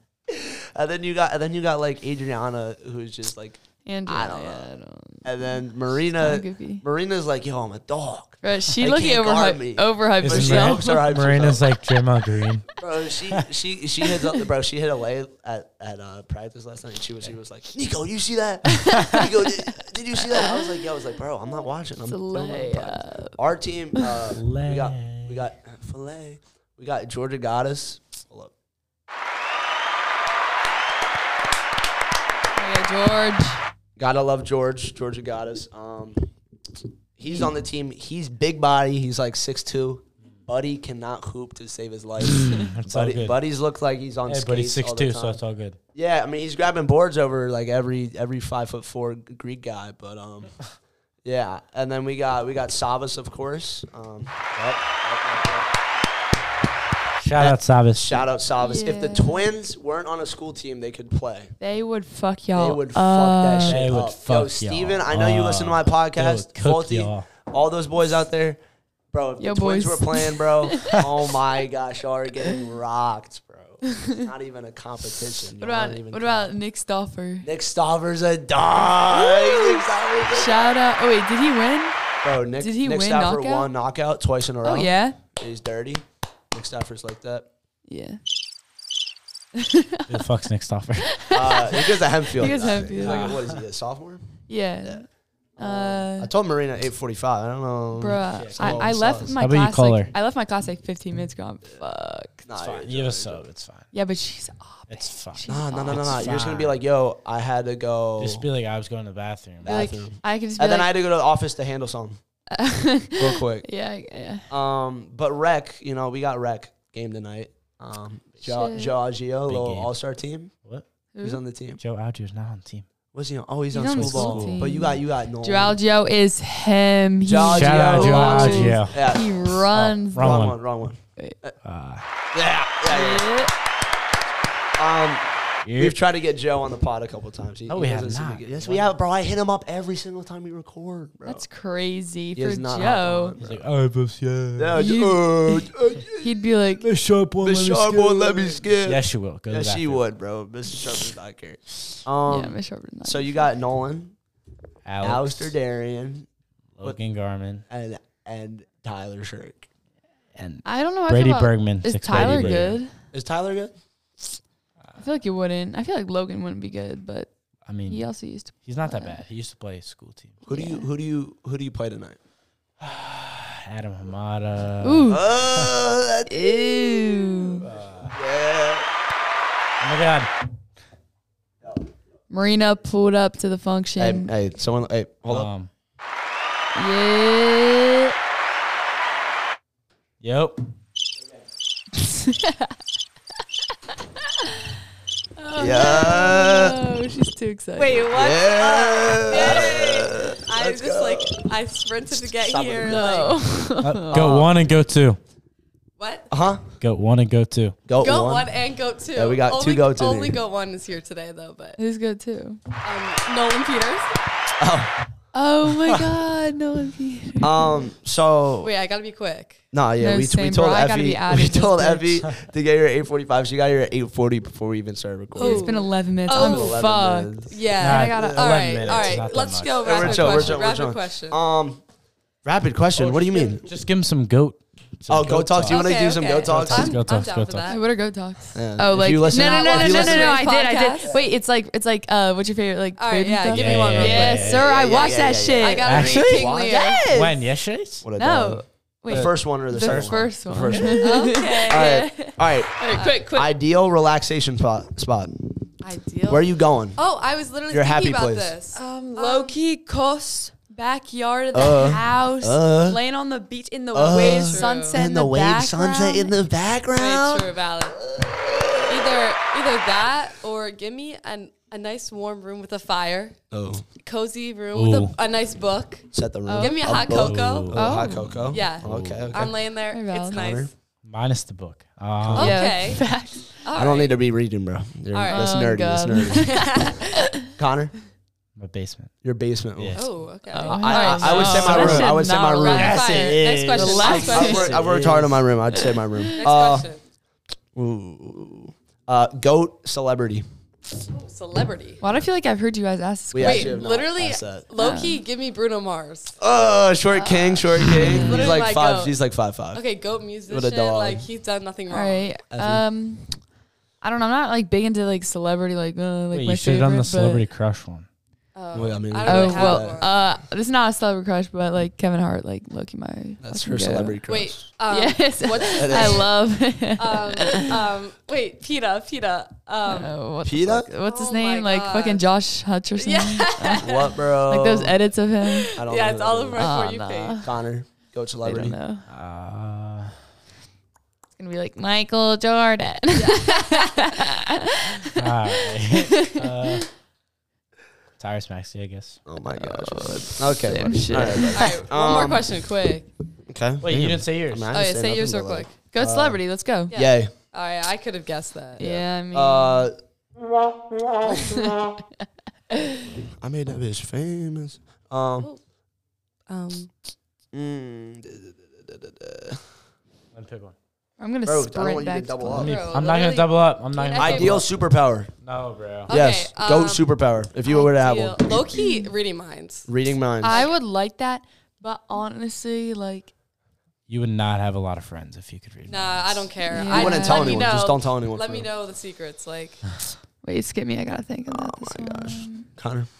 And then you got, and then you got like Adriana, who's just like, Andrew, I don't yeah, know. I don't. and then I'm Marina. goofy. Marina's like, yo, I'm a dog, Bro, she I looking can't guard me. overhyped, overhyped Isn't Is she Mar- herself. helps her hype Marina's like Draymond Green. bro. She she she hits up, bro. She hit a lay at at uh, practice last night, and she was she was like, Nico, you see that? Nico, did, did you see that? I was like, yo, I was like, bro, I'm not watching. I'm, It's a I'm on lay practice." up. Our team, uh, we got we Filet. got filet. We got Georgia Goddess. Hold up. Oh, Yeah, George. Gotta love George, Georgia Goddess. Um, he's on the team. He's big body. He's like 6'2". Buddy cannot hoop to save his life. That's all Buddy, good. Buddy's looked like he's on Hey, skates but he's all the 6'2", so time. it's all good. yeah, I mean he's grabbing boards over like every every five foot four Greek guy, but um, yeah. And then we got we got Savas, of course. Um, yep, yep, yep, yep. Shout out Savas. Shout out Savas. If the Yeah. twins weren't on a school team, they could play. They would fuck y'all. They would fuck up. that shit They would up. fuck Yo, y'all Steven, I know you listen to my up. podcast. They would cook Faulty, y'all. all those boys out there, bro. If Yo, the twins boys. were playing, bro. oh my gosh, y'all are getting rocked, bro. It's not even a competition. What Y'all aren't about even what about Nick Stoffer? Nick Stauber's a dog? Nick Stauber's a- Shout out. Oh wait, did he win? bro, Nick, Did he Nick win Stauffer knockout? won knockout twice in a row. Oh yeah, He's dirty. Nick Stauffer's like that. yeah. Who the fuck's Nick Stoffer? Uh, he goes to Hempfield. He goes to I think. He's Hempfield. like, what is he, a sophomore? Yeah. I Uh, told Marina 845. I don't know. bruh, She's I, all I left sus. my How about you class. call like, her? I left my class like 15 minutes ago. I'm fucked. Nah, It's you're joking, fine. You have you're a joking. sub. It's fine. Yeah, but she's up. It's fine. Nah, no, no, no, It's no. You're just gonna be fine. like, yo, I had to go, Just be like, I was going to the bathroom. Nah. Like bathroom. I can just be and then I like, had to go to the office to handle something real quick. yeah, yeah. Um, but rec, you know, we got rec game tonight. Um, Joe Shit. Giorgio, Big little game. All Star team. What? Who's Who? on the team? Joe Algier's not on the team. Was he on? Oh, he's, He's on, on school the ball. school team. But you got you got no. Geralgio is him. He Geralgio. Shout out Joe runs. Algier. Yeah. He runs. Wrong Wrong one. one. Wrong one. Uh, Yeah. Yeah. Yeah. yeah. Um, yeah. We've tried to get Joe on the pod a couple times. He, No, he we doesn't have seem to not. get- yes, we have, bro. I hit him up every single time we record, bro. That's crazy He for has not hopped Joe. on, He's bro. like, oh, but yeah. Yeah, You- Joe, uh, uh, He'd be like, The sharp one. Miss Sharp won't let me skip. Yes, you will. Go to Yeah, the she bathroom. would, bro. Miss Sharp does not care. Um, yeah, Miss Sharp. so you got Nolan, Alex, Alistair Darian, Logan Garmin, and and Tyler Shirk. and I don't know. how I feel Brady about- Bergman. Is Six Tyler Brady Bergman. good? Is Tyler good? I feel like he wouldn't. I feel like Logan wouldn't be good, but I mean, he also used to. he's not that uh, bad. He used to play school team. Who do you Yeah. who do you who do you play tonight? Adam Hamada. Ooh. Oh, that's Ew. yeah. Oh my God. Marina pulled up to the Hey, function. hey, someone, hey, hold up. Um, Yeah. yep. Oh, Yeah. no, she's too excited. Wait, what? Yeah. I Let's was just go. like, I sprinted to get Stop it. here. Like, no. Oh. Uh, go one and go two. what? Uh huh. Go one and go two. Go, Goat one. one. and goat two. Yeah, we got two only, goats in Only here. goat one is here today, though. But Who's good too? um, Nolan Peters. Oh my God, Nolan Peters. Um. So Wait, I gotta be quick. No, yeah, No, we, we same, told bro. I gotta Effie be out of we this told bitch. Effie to get here at eight forty five. She got here at eight forty before we even started recording. It's been 11 minutes. Oh. It's been I'm 11 fucked. minutes. Yeah. I gotta- all 11 right, minutes, all not right. that Let's much. go. Hey, we're Rapid chill, we're question. chill, we're rapid chill. question. Um, rapid question. what do you mean? Just give him some goat. some Oh, go talk to you. wanna do some goat talks? I'm, Go I'm talks, down go for talks. Hey, that. what are go talks? Yeah. Oh, If like you listen- no, no, no, no, If you no, no, listen- no, I did, I Podcast. did. Wait, it's like it's like uh, what's your favorite like? All right, food yeah, and give stuff? me one real quick. Yes, Yeah, sir. yeah, I yeah, watched yeah, that yeah, shit. yeah. I gotta read Actually? King Lear. Yes. When? Yesterday's? What a No. dog. Wait. the first one or the, the second first one? one. The first one. Okay. All right, all right. quick, quick. Ideal relaxation spot. Spot. Ideal. Where are you going? Oh, I was literally Your thinking happy about place. this. Um, low key coast, backyard of the Uh, house, uh, laying on the beach in the uh, waves, True. sunset and the, wave sunset in the Very Oh. background. true, valid. Either either that or give me an, a nice warm room with a fire, Oh, cozy room with Ooh. a, a nice book. set the room. Oh. Give me a hot book. cocoa. Oh, Oh. hot cocoa. Yeah. Okay. okay. I'm laying there. Very It's valid. nice. Minus the book. Um, Yeah. Okay. Okay. Facts. I don't need to be reading, bro. You're, All right. That's Oh, nerdy. That's God. nerdy. Connor, My basement. your basement. Yeah. Oh, okay. Oh, All Uh, I- right. I would say my That room. I shit would say not my room. right. Rapid Yes, fire. it Next is. question. Relax. I've Next question. worked, I've worked hard on my room. I'd say my room. Next Uh, question. ooh, uh, goat celebrity. uh, Oh, Celebrity. Why do I feel like I've heard you guys ask this We question? Wait, actually have not literally, asked that. low key, give me Bruno Mars. Oh, short king, short king. He's Literally like my five. goat. He's like five five. Okay, goat musician. dog. Like he's done nothing All wrong. right. Um, I don't know. I'm not like big into like celebrity, like uh, like Wait, my you should favorite. have done the but- celebrity crush one. Oh, Well, I mean, I we Oh don't really don't have have well, one. uh, this is not a celebrity crush, but like Kevin Hart, like Loki, my That's fucking her go. celebrity crush. Wait. Um, Yes. What's his That I is- love. um, um, wait, Peta, Peta. Um, Oh, what the Peta? fuck- What's his Oh my name? Like God. fucking Josh Hutcherson. What, bro? Uh, Like those edits of him. I don't yeah, know it's that all is. over Oh, my for you nah. page. Connor, goat I don't celebrity. know. Uh, It's gonna be like Michael Jordan. all right. uh, Tyrus Maxey, I guess. Oh my gosh. Okay. Same buddy. shit. All right, buddy. All right, one more Um, question, quick. Okay. Wait, you didn't say yours. I mean, I Oh yeah, didn't say yours nothing, real but, like, quick. Go celebrity. Let's go. Yeah. Yay. All right, I could have guessed that. Yeah, I mean, Uh, I made that bitch famous. Um, Um, mm, da- da- da- da- da- da. Let me pick one. I'm gonna Bro, I don't sprint want you to back. double the- up. Let me- Bro, I'm not gonna literally, double up. I'm not can gonna. I Ideal superpower. No, bro. Okay, yes, goat um, superpower. If you were to have deal. one, Low key reading minds. reading minds. I would like that, but honestly, like You would not have a lot of friends if you could read. Nah, I don't care. You I I wouldn't Yeah. tell let me anyone. Know, Just don't tell anyone. Let for me real. know the secrets. Like, wait, skip me. I gotta think about this. Oh my gosh. Connor,